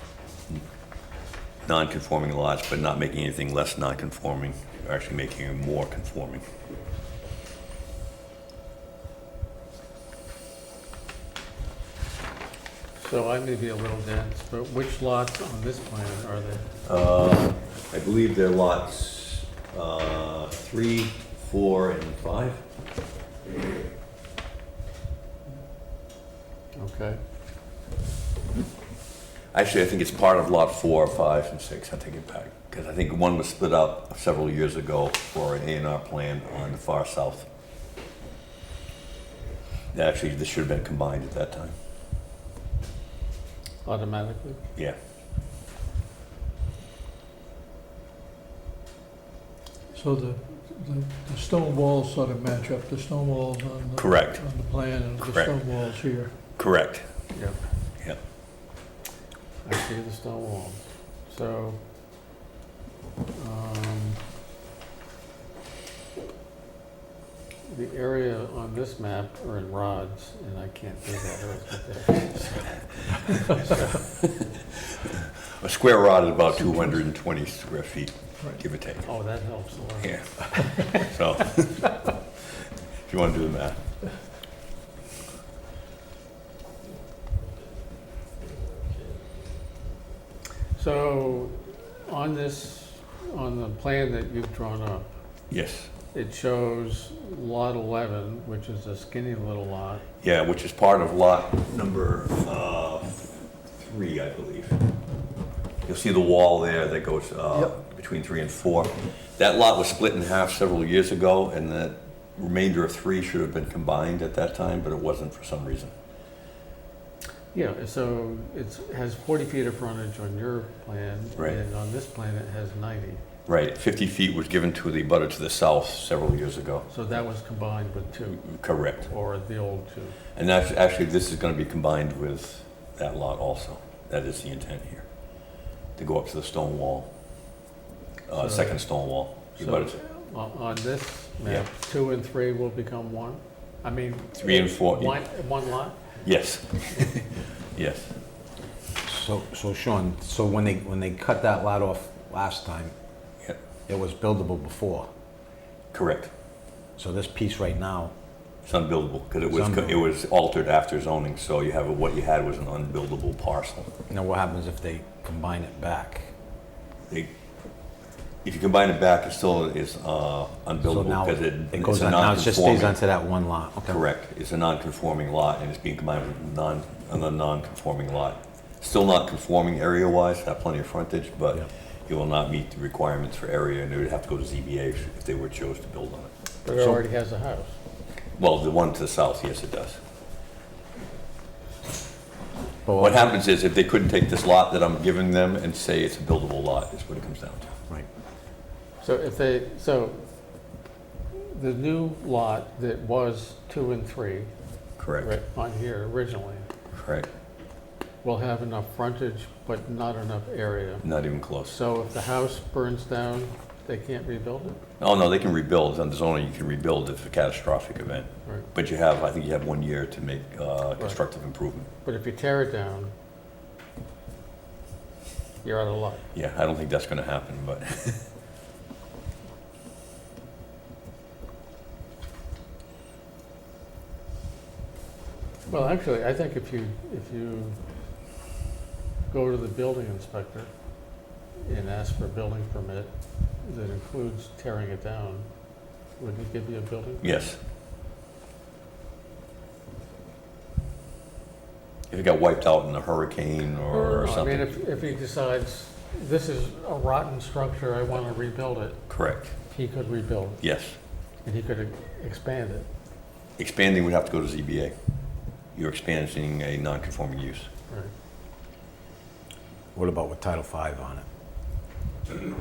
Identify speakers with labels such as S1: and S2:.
S1: non-conforming lots, but not making anything less non-conforming, You're actually making it more conforming.
S2: So I may be a little dense, but which lots on this plan are they?
S1: I believe they're lots uh, three, four, and five.
S2: Okay.
S1: Actually, I think it's part of lot four, five, and six, I take it back, because I think one was split up several years ago for an A and R plan on the far south. Actually, this should have been combined at that time,
S2: Automatically?
S1: yeah.
S3: So the, the, the stone walls sort of match up, the stone walls on the.
S1: Correct.
S3: On the plan and the
S1: Correct.
S3: stone walls here.
S1: Correct.
S2: Yep.
S1: Yep.
S2: I see the stone walls. So, um, the area on this map are in rods, and I can't do that earth with that.
S1: A square rod is about 220 square feet,
S3: Right.
S1: give or take.
S2: Oh, that helps a lot.
S1: Yeah. So, if you want to do the math.
S2: So, on this, on the plan that you've drawn up,
S1: Yes.
S2: It shows lot 11, which is a skinny little lot.
S1: Yeah, which is part of lot number uh, three, I believe. You'll see the wall there that goes uh, between three and four. That lot was split in half several years ago, and the remainder of three should have been combined at that time, but it wasn't for some reason.
S2: Yeah, so it's, has 40 feet of frontage on your plan.
S1: Right.
S2: And on this plan, it has 90.
S1: Right, 50 feet was given to the abutter to the south several years ago.
S2: So that was combined with two,
S1: Correct.
S2: or the old two.
S1: And that's, actually, this is gonna be combined with that lot also. That is the intent here, to go up to the stone wall, uh,
S2: So-
S1: second stone wall. You
S2: So-
S1: got it.
S2: On on this map, two and three will become one? I mean.
S1: Three and four, yeah.
S2: One, one lot?
S1: Yes. Yes.
S4: So, so Sean, so when they, when they cut that lot off last time,
S1: Yep.
S4: it was buildable before.
S1: Correct.
S4: So this piece right now,
S1: It's unbuildable, because it
S4: It's
S1: was,
S4: unbuildable.
S1: it was altered after zoning, so you have, what you had was an unbuildable parcel.
S4: now what happens if they combine it back?
S1: They- If you combine it back, it still is uh,
S4: So
S1: unbuildable,
S4: now
S1: because it,
S4: it
S1: it's
S4: goes
S1: a
S4: on, now it just stays
S1: non-conforming.
S4: onto that one lot. Okay.
S1: Correct. It's a non-conforming lot, and it's being combined with non, another non-conforming lot. Still not conforming area-wise, have plenty of frontage,
S4: Yeah.
S1: but it will not meet the requirements for area, and it would have to go to ZBA if they were chose to build on it.
S2: But it
S4: So-
S2: already has a house.
S1: Well, the one to the south, yes, it does.
S4: But
S1: What happens is, if they couldn't take this lot that I'm giving them and say it's a buildable lot, is what it comes down to.
S4: Right.
S2: So if they, so the new lot that was two and three, right,
S1: Correct.
S2: on here originally,
S1: Correct.
S2: will have enough frontage, but not enough area.
S1: Not even close.
S2: So if the house burns down, they can't rebuild it?
S1: Oh, no, they can rebuild. Under zoning, you can rebuild if it's a catastrophic event.
S2: Right.
S1: But you have, I think you have one year to make uh, constructive improvement.
S2: But if you tear it down, you're out of luck.
S1: Yeah, I don't think that's going to happen, but
S2: Well, actually, I think if you, if you go to the building inspector and ask for a building permit that includes tearing it down, would he give you a building?
S1: yes. If it got wiped out in a hurricane or
S2: Oh, I
S1: something.
S2: mean, if, if he decides, this is a rotten structure, I want to rebuild it,
S1: Correct,
S2: he could rebuild, it,
S1: yes.
S2: and he could expand it.
S1: Expanding would have to go to ZBA. You're expanding a non-conforming use.
S2: Right.
S4: What about with Title V on it?